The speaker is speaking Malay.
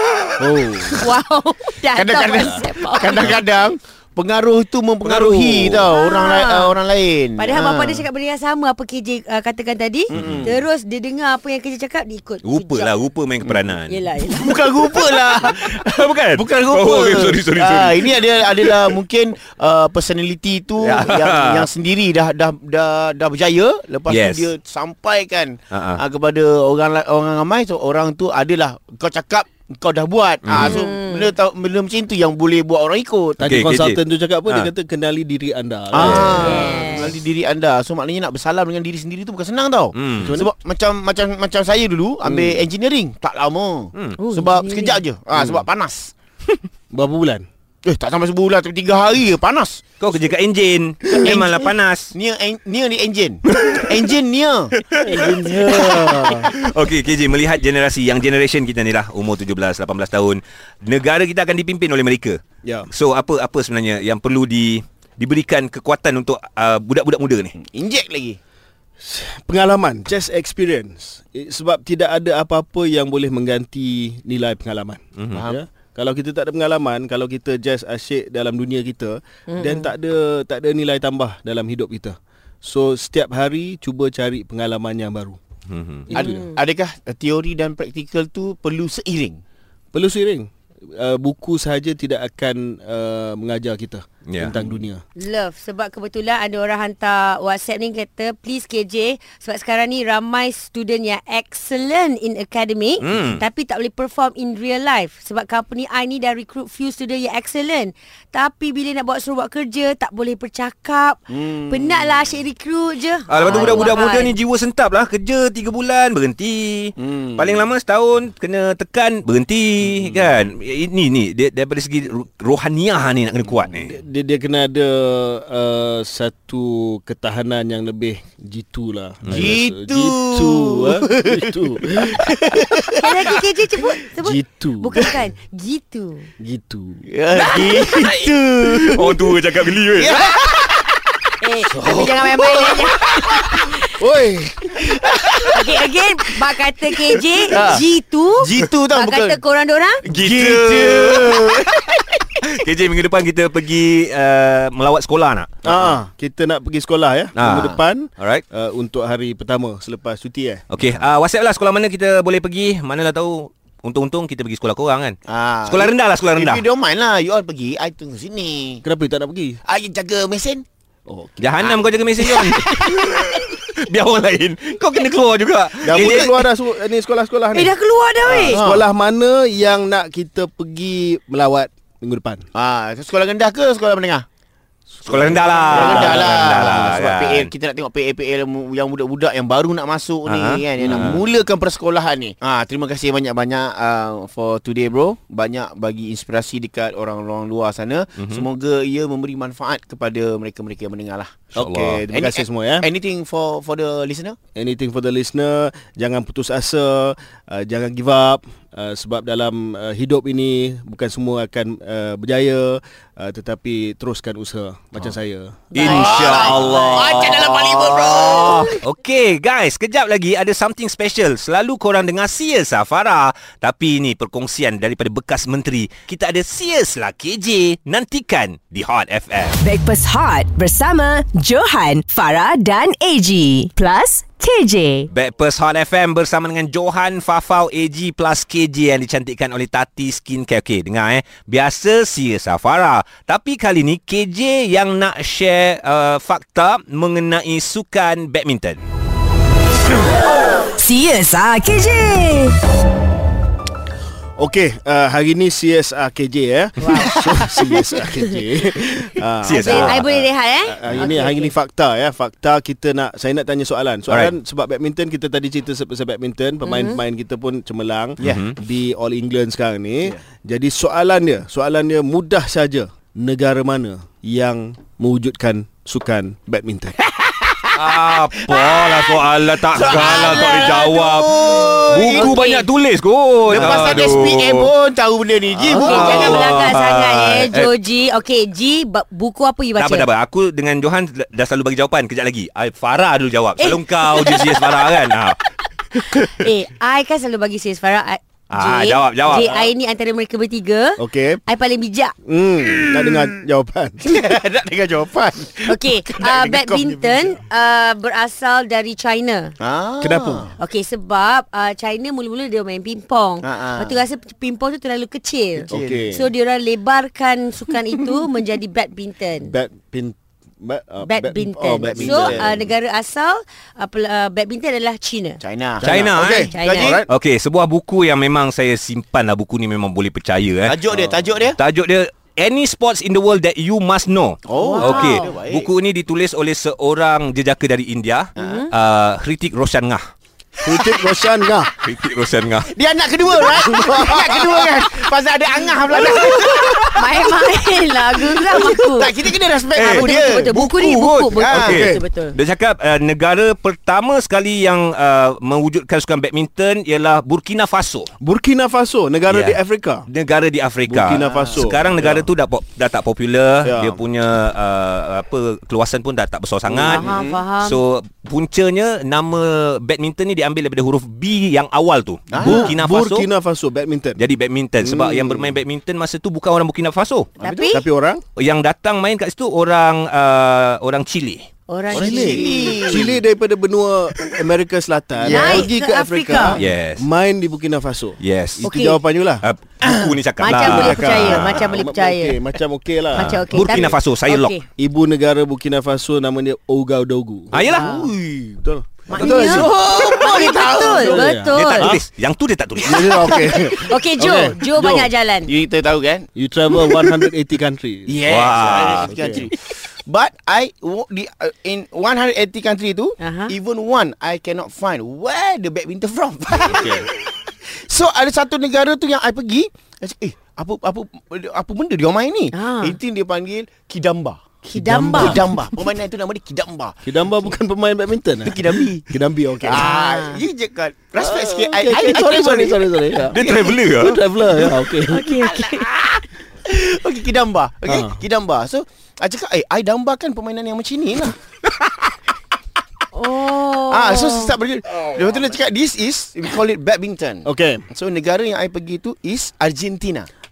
Oh. Wow Dah tahu Kadang-kadang whatsapp power. kadang-kadang pengaruh tu mempengaruhi Pengaruh. Ah. tau orang lai- uh, orang lain. Padahal Ha. bapa dia cakap benda yang sama Apa KJ uh, katakan tadi mm-hmm. Terus dia dengar Apa yang KJ cakap Dia ikut Rupa lah Rupa main keperanan Yelah, yelah. Bukan rupa lah Bukan? Bukan rupa Oh, okay, sorry, sorry, sorry. Ah, Ini ada, adalah mungkin uh, Personality tu Ya. yang, yang sendiri dah dah dah, dah berjaya Lepas Yes. tu dia sampaikan Ha, ha. uh, Kepada orang la- orang ramai so, Orang tu adalah Kau cakap Kau dah buat mm. So Hmm. benda, tau- benda macam tu yang boleh buat orang ikut Tadi Okey, KJ. okay, konsultan tu cakap apa? Dia Ha. kata kenali diri anda. Ah, kenali diri anda. So maknanya nak bersalam dengan diri sendiri tu bukan senang tau. Hmm. Sebab macam macam macam saya dulu ambil engineering tak lama. Hmm. Hmm. Oh, Sebab engineering. sekejap je. Ah sebab panas. Berapa bulan? Eh tak sampai sebulan tapi tiga hari je panas. Kau kerja kat enjin Memanglah panas Near en- near ni engine. engine near. Okey KJ Melihat generasi Yang generation kita ni lah Umur 17-18 tahun Negara kita akan dipimpin oleh mereka Ya. So apa apa sebenarnya Yang perlu di Diberikan kekuatan untuk uh, Budak-budak muda ni Inject lagi. Pengalaman, just experience. Eh, Sebab tidak ada apa-apa yang boleh mengganti nilai pengalaman. Mm-hmm. Ya? Kalau kita tak ada pengalaman, kalau kita just asyik dalam dunia kita, mm-hmm. then tak ada tak ada nilai tambah dalam hidup kita. So setiap hari cuba cari pengalaman yang baru. Hmm. Mhm. Ad- adakah eh, teori dan praktikal tu perlu seiring? Perlu seiring. Uh, buku sahaja tidak akan uh, mengajar kita Ya. yeah. tentang dunia. Love Sebab kebetulan ada orang hantar Whatsapp ni kata Please KJ Sebab sekarang ni ramai student yang excellent in academic mm. Hmm. Tapi tak boleh perform in real life Sebab company I ni dah recruit few student yang excellent Tapi bila nak buat suruh buat kerja Tak boleh bercakap mm. Penat lah asyik recruit je Hmm. Ah, lepas tu Hai, budak-budak wahai. muda ni jiwa sentap lah Kerja 3 bulan Berhenti hmm. Paling lama setahun Kena tekan Berhenti hmm. Kan Ini ni dia, Daripada segi ru- Rohaniah ni Nak kena kuat ni dia dia kena ada uh, satu ketahanan yang lebih jitu lah. I rasa. Jitu. Jitu. eh? Jitu. Sekali Eh, lagi KJ sebut, sebut. Gitu. Bukan bukan Gitu Jitu. Ya, gitu. Orang tua cakap geli kan Eh Tapi jangan main-main eh. Oi. Okay again Bak kata KJ Ah. Gitu Gitu tau Bak kata bukan. korang-dorang Gitu KJ minggu depan kita pergi uh, Melawat sekolah nak Ah, kita nak pergi sekolah ya Ah. minggu depan. Alright. Uh, untuk hari pertama selepas cuti eh. Okey, uh, WhatsApp lah sekolah mana kita boleh pergi. Manalah tahu untung-untung kita pergi sekolah korang kan. Ah, Sekolah rendah lah, sekolah rendah. If you don't mind lah, you all pergi, I tunggu sini. Kenapa you tak nak pergi? Oh, I jaga mesin. Jahanam kau jaga mesin John. Biar orang lain Kau kena keluar juga Dah Eh, boleh dia- keluar dah su- eh, ni sekolah-sekolah ni. Eh dah keluar dah weh Ha. Sekolah mana yang nak kita pergi melawat minggu depan? Ah, sekolah rendah ke sekolah menengah? Sekolah rendah lah Sekolah rendah lah. Rendah lah Sebab kan. PA, kita nak tengok PA-PA yang budak-budak yang baru nak masuk uh-huh. Aha. ni kan. Yang uh-huh. nak mulakan persekolahan ni. Ah, terima kasih banyak-banyak uh, for today bro. Banyak bagi inspirasi dekat orang-orang luar sana. Uh-huh. Semoga ia memberi manfaat kepada mereka-mereka yang mendengar lah. InsyaAllah. terima Any- kasih semua ya. Anything for for the listener? Anything for the listener, jangan putus asa, uh, jangan give up uh, sebab dalam uh, hidup ini bukan semua akan uh, berjaya uh, tetapi teruskan usaha macam saya. InsyaAllah Macam dalam parlimen bro. Okay guys Kejap lagi ada something special Selalu korang dengar Sears lah Farah Tapi ini perkongsian daripada bekas menteri Kita ada Sears lah KJ Nantikan di Hot FM Breakfast Hot bersama Johan, Farah dan AG. Plus KJ. Backpers Hot FM bersama dengan Johan Fafau AG plus KJ yang dicantikkan oleh Tati Skincare. Okey, dengar eh. Biasa Sia Safara. Tapi kali ni KJ yang nak share uh, fakta mengenai sukan badminton. Serius ah KJ. Okey, uh, hari ni CSRKJ eh. Wow. so CSRKJ. uh, Serious Saya ah. I boleh rehat eh Hari ni hari ni fakta ya, fakta kita nak saya nak tanya soalan. Soalan Alright. sebab badminton kita tadi cerita se- pasal Mhm. badminton, pemain-pemain mm-hmm. kita pun cemerlang yeah. di All England sekarang ni. Yeah. Jadi soalan dia, soalan dia mudah saja. Negara mana yang mewujudkan sukan badminton? Apalah lah soalan takkan lah kau boleh jawab. Buku Okey. banyak tulis kot. Lepas ada Aduh. SPA pun tahu benda ni. Ji, Okay, bukan jangan Allah. belakang sangat eh Eh. Joji Okay G ba- Buku apa you baca? Tak apa, tak apa. Aku dengan Johan dah selalu bagi jawapan. Kejap lagi. I, Farah dulu jawab. Selalu Eh. kau je Sia Farah kan. Ha. Eh I kan selalu bagi sis Farah I, Ah, jawab, jawab. J, I ni antara mereka bertiga Okey. I paling bijak Hmm, nak dengar jawapan. nak dengar jawapan. Okay uh, Badminton uh, Berasal dari China Ah. Kenapa? Okay sebab uh, China mula-mula dia main pingpong Ah, ah. Lepas tu rasa pingpong tu terlalu kecil Okey. So diorang lebarkan sukan itu menjadi badminton Badpin bad, uh, bad- Badminton. Oh, So badminton. uh, negara asal uh, pel- uh, badminton adalah China. China. China, Okey, eh. China. Haji. Alright. Okey, sebuah buku yang memang saya simpan lah. Buku ni memang boleh percaya. Eh. Tajuk dia, tajuk dia. Tajuk dia Any sports in the world that you must know. Oh, Okey. dia baik. Buku ni ditulis oleh seorang jejaka dari India, uh, Hritik Roshan Ngah. Kritik Roshan kah? Hritik Roshan Ngah. Dia anak kedua right Anak kedua kan Pasal ada angah belakang Main-main lah geram aku. Tak kita kena respect Eh, eh, Betul, aku dia betul, betul. Buku ni, buku, kot. buku. Ah, Okey. Okey. Betul, betul. Dia cakap uh, negara pertama sekali yang uh, mewujudkan sukan badminton ialah Burkina Faso. Burkina Faso, negara Ya. yeah. di Afrika. Negara di Afrika. Ah. Burkina Faso. Sekarang negara tu dah pop, dah tak popular, Ya. dia punya uh, apa keluasan pun dah tak besar sangat. Hmm, Faham, Mhm. faham. So puncanya nama badminton ni diambil daripada huruf B yang awal tu. Ah. Burkina Faso. Ya. Burkina Faso badminton. Jadi badminton sebab Hmm. yang bermain badminton masa tu bukan orang Burkina Faso. Tapi Tapi orang Yang datang main kat situ orang uh, orang Chile. orang Chile. Chile. Chile daripada benua Amerika Selatan Yeah. Naik pergi ke ke Afrika. Afrika. Yes. Main di Burkina Faso. Yes. Itu Okey. jawapan you lah. Uh, buku ni cakap Macam lah. boleh Cakap. percaya, macam boleh Ma- percaya. Okey, macam okey lah. Macam okey. Burkina tapi- Faso, saya lock. Okey. Ibu negara Burkina Faso nama dia Ouagadougou. Ah, yelah. Ui, betul. Maknanya Betul, betul, Betul. Dia tak betul. tulis. Yang tu dia tak tulis. Ya, ya, okey. Okey, Jo. Okey. Jo Jo. banyak jalan. You kita tahu kan You travel 180 countries. Yes Wah. 180 country But I wo- di, uh, In 180 country tu Aha. Even one I cannot find Where the badminton from okay. So ada satu negara tu Yang I pergi I cakap, Eh apa apa apa benda dia main ni? Ah. Itu dia panggil kidamba. Kidamba. Kidamba. Permainan itu nama dia kidamba. Kidamba bukan pemain badminton. eh? Kidambi. Kidambi okey. Ah, you je kan. Respect sikit. I, I, Okey, okey, I, sorry, I sorry, sorry, sorry. Ya. Dia traveller ke? You traveller ya, okey. Okey, okey. Okay, kidamba. Okay, Ha. kidamba. So, I cakap, eh, I dambakan permainan yang macam ni lah. Oh. Ah, so, start pergi. Oh. Lepas tu dia cakap, this is, we call it badminton. Okey. So, negara yang I pergi tu is Argentina.